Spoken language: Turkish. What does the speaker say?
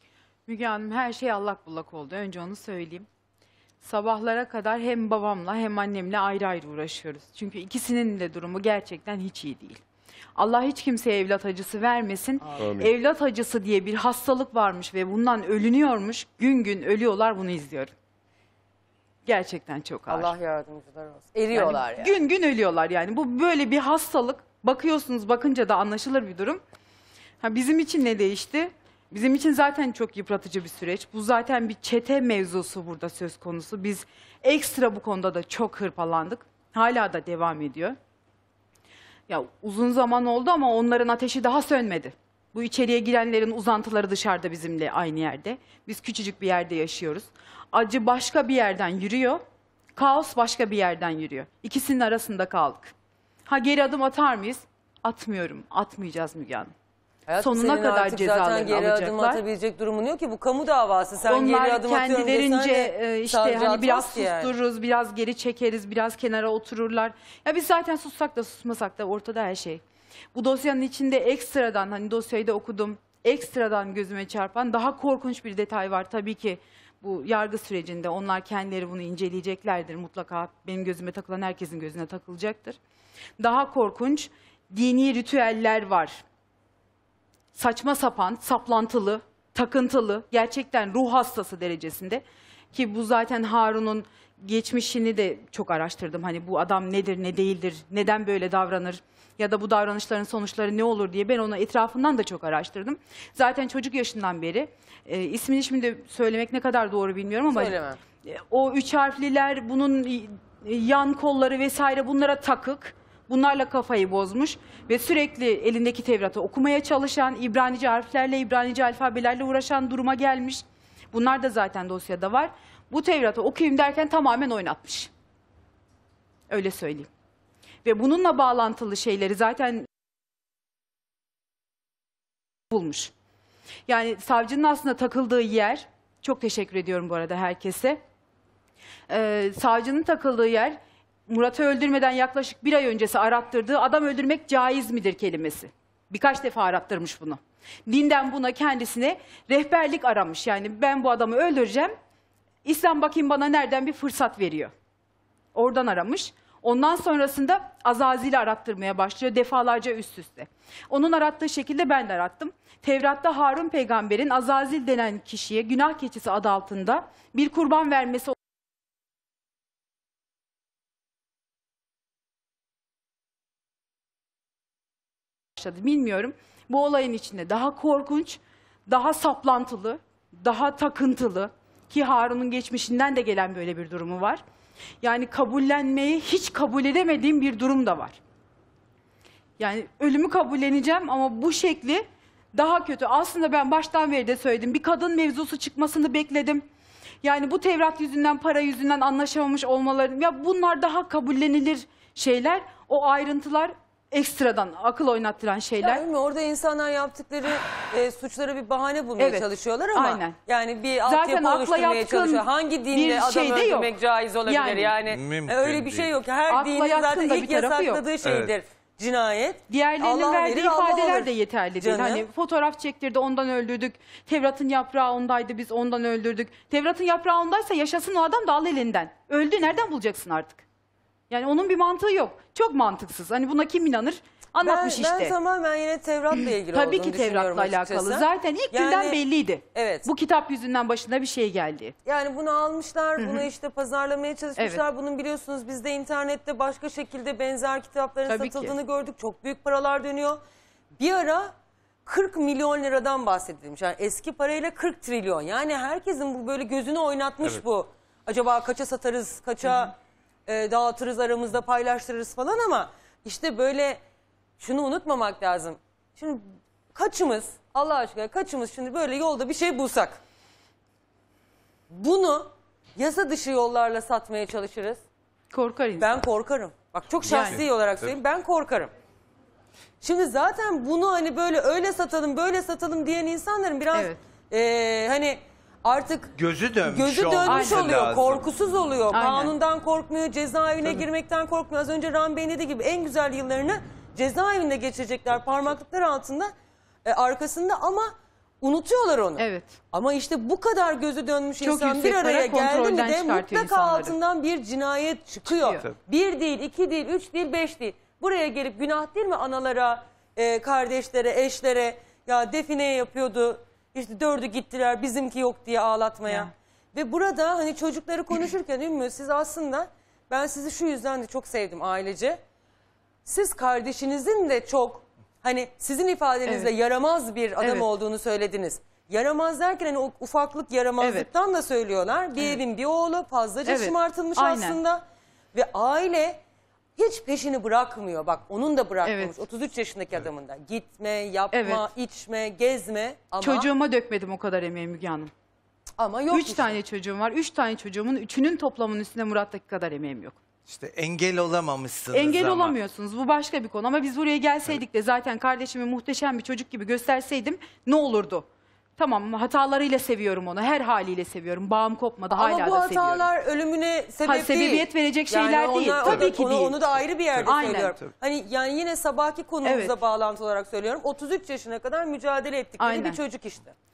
Müge Hanım her şey allak bullak oldu. Önce onu söyleyeyim. Sabahlara kadar hem babamla hem annemle ayrı ayrı uğraşıyoruz. Çünkü ikisinin de durumu gerçekten hiç iyi değil. Allah hiç kimseye evlat acısı vermesin. Amin. Evlat acısı diye bir hastalık varmış ve bundan ölünüyormuş. Gün gün ölüyorlar bunu izliyorum. Gerçekten çok ağır. Allah yardımcılar olsun. Eriyorlar yani. Gün gün ölüyorlar yani. Bu böyle bir hastalık. Bakıyorsunuz bakınca da anlaşılır bir durum. Ha, bizim için ne değişti? Bizim için zaten çok yıpratıcı bir süreç. Bu zaten bir çete mevzusu burada söz konusu. Biz ekstra bu konuda da çok hırpalandık. Hala da devam ediyor. Ya uzun zaman oldu ama onların ateşi daha sönmedi. Bu içeriye girenlerin uzantıları dışarıda bizimle aynı yerde. Biz küçücük bir yerde yaşıyoruz. Acı başka bir yerden yürüyor. Kaos başka bir yerden yürüyor. İkisinin arasında kaldık. Ha geri adım atar mıyız? Atmıyorum. Atmayacağız Müge Hanım. Hayat sonuna kadar cezalarını zaten geri adım alacaklar. atabilecek durumun yok ki bu kamu davası. Sen Onlar geri adım kendilerince e, işte hani biraz ki yani. sustururuz, biraz geri çekeriz, biraz kenara otururlar. Ya biz zaten sussak da susmasak da ortada her şey. Bu dosyanın içinde ekstradan hani dosyayı da okudum. Ekstradan gözüme çarpan daha korkunç bir detay var tabii ki. Bu yargı sürecinde onlar kendileri bunu inceleyeceklerdir mutlaka. Benim gözüme takılan herkesin gözüne takılacaktır. Daha korkunç dini ritüeller var saçma sapan, saplantılı, takıntılı, gerçekten ruh hastası derecesinde. Ki bu zaten Harun'un geçmişini de çok araştırdım. Hani bu adam nedir, ne değildir, neden böyle davranır ya da bu davranışların sonuçları ne olur diye ben onu etrafından da çok araştırdım. Zaten çocuk yaşından beri e, ismini şimdi söylemek ne kadar doğru bilmiyorum ama Söylemem. e, o üç harfliler, bunun e, yan kolları vesaire bunlara takık. Bunlarla kafayı bozmuş ve sürekli elindeki Tevrat'ı okumaya çalışan, İbranice harflerle, İbranice alfabelerle uğraşan duruma gelmiş. Bunlar da zaten dosyada var. Bu Tevrat'ı okuyayım derken tamamen oynatmış. Öyle söyleyeyim. Ve bununla bağlantılı şeyleri zaten bulmuş. Yani savcının aslında takıldığı yer, çok teşekkür ediyorum bu arada herkese. Ee, savcının takıldığı yer Murat'ı öldürmeden yaklaşık bir ay öncesi arattırdığı adam öldürmek caiz midir kelimesi. Birkaç defa arattırmış bunu. Dinden buna kendisine rehberlik aramış. Yani ben bu adamı öldüreceğim. İslam bakayım bana nereden bir fırsat veriyor. Oradan aramış. Ondan sonrasında Azazil'i arattırmaya başlıyor defalarca üst üste. Onun arattığı şekilde ben de arattım. Tevrat'ta Harun peygamberin Azazil denen kişiye günah keçisi adı altında bir kurban vermesi başladı bilmiyorum. Bu olayın içinde daha korkunç, daha saplantılı, daha takıntılı ki Harun'un geçmişinden de gelen böyle bir durumu var. Yani kabullenmeyi hiç kabul edemediğim bir durum da var. Yani ölümü kabulleneceğim ama bu şekli daha kötü. Aslında ben baştan beri de söyledim. Bir kadın mevzusu çıkmasını bekledim. Yani bu Tevrat yüzünden, para yüzünden anlaşamamış olmaları, ya bunlar daha kabullenilir şeyler. O ayrıntılar ekstradan akıl oynattıran şeyler. Ya Ümmü, orada insanlar yaptıkları e, suçlara bir bahane bulmaya Evet, çalışıyorlar ama aynen. yani bir altyapı akla oluşturmaya yatkın çalışıyor. Hangi dinde bir adam şey de yok. öldürmek caiz olabilir yani? Yani. Mümkün e, öyle bir şey değil. yok. Her Akla dinin yatkın zaten da ilk tarafı yok. yasakladığı şeydir. Cinayet. Diğerlerinin Allah verdiği verir, Allah ifadeler alır. de yeterli değil. Canım. Hani fotoğraf çektirdi ondan öldürdük. Tevrat'ın yaprağı ondaydı biz ondan öldürdük. Tevrat'ın yaprağı ondaysa yaşasın o adam da al elinden. Öldü nereden bulacaksın artık? Yani onun bir mantığı yok. Çok mantıksız. Hani buna kim inanır? Anlatmış ben, işte. Ben tamamen yine Tevrat'la ilgili Tabii ki Tevrat'la alakalı. Zaten ilk Yani- günden belliydi. Evet. Bu kitap yüzünden başına bir şey geldi. Yani bunu almışlar, bunu işte pazarlamaya çalışmışlar. Evet. Bunun biliyorsunuz biz de internette başka şekilde benzer kitapların Tabii ki. satıldığını gördük. Çok büyük paralar dönüyor. Bir ara 40 milyon liradan bahsedilmiş. Yani eski parayla 40 trilyon. Yani herkesin bu böyle gözünü oynatmış Evet. bu. Acaba kaça satarız, kaça e, dağıtırız aramızda paylaştırırız falan ama işte böyle şunu unutmamak lazım. Şimdi kaçımız Allah aşkına kaçımız şimdi böyle yolda bir şey bulsak bunu yasa dışı yollarla satmaya çalışırız. Korkar insan. Ben korkarım. Bak çok şahsi Yani. olarak söyleyeyim ben korkarım. Şimdi zaten bunu hani böyle öyle satalım böyle satalım diyen insanların biraz Evet. eee, hani artık Gözü dönmüş gözü dönmüş olması oluyor, lazım. korkusuz oluyor. Aynen. Kanundan korkmuyor, cezaevine girmekten korkmuyor. Az önce Ram Bey'in dediği gibi en güzel yıllarını cezaevinde geçirecekler parmaklıklar altında, e, arkasında ama Unutuyorlar onu. Evet. Ama işte bu kadar gözü dönmüş Çok insan yüksek bir araya para geldi mi kontrolden de çıkartıyor mutlaka insanları. altından bir cinayet çıkıyor. Çıkıyor. Bir değil, iki değil, üç değil, beş değil. Buraya gelip günah değil mi analara, e, kardeşlere, eşlere ya define yapıyordu, işte dördü gittiler bizimki yok diye ağlatmaya. Ya. Ve burada hani çocukları konuşurken Ümmü siz aslında ben sizi şu yüzden de çok sevdim ailece. Siz kardeşinizin de çok hani sizin ifadenizle Evet. yaramaz bir adam Evet. olduğunu söylediniz. Yaramaz derken hani o ufaklık yaramazlıktan da söylüyorlar. Bir evin bir oğlu fazlaca Evet. şımartılmış Aynen. aslında. Ve aile hiç peşini bırakmıyor. Bak onun da bırakmamış. Evet. 33 yaşındaki adamın da. Gitme, yapma, Evet. içme, gezme ama Çocuğuma dökmedim o kadar emeği Müge Hanım. ama yok Üç işte. tane çocuğum var. Üç tane çocuğumun üçünün toplamının üstünde Murat'taki kadar emeğim yok. İşte engel olamamışsınız Engel ama. olamıyorsunuz. Bu başka bir konu. Ama biz buraya gelseydik de zaten kardeşimi muhteşem bir çocuk gibi gösterseydim ne olurdu? Tamam hatalarıyla seviyorum onu. Her haliyle seviyorum. Bağım kopmadı. Ama hala bu da seviyorum. hatalar ölümüne sebep Ha, sebebiyet değil. verecek şeyler değil. onlar- Tabii onu- ki onu, değil. Onu da ayrı bir yerde Aynen. söylüyorum. Tabii. Hani yani yine sabahki konumuza Evet. bağlantı olarak söylüyorum. 33 yaşına kadar mücadele ettikleri Aynen. bir çocuk işte.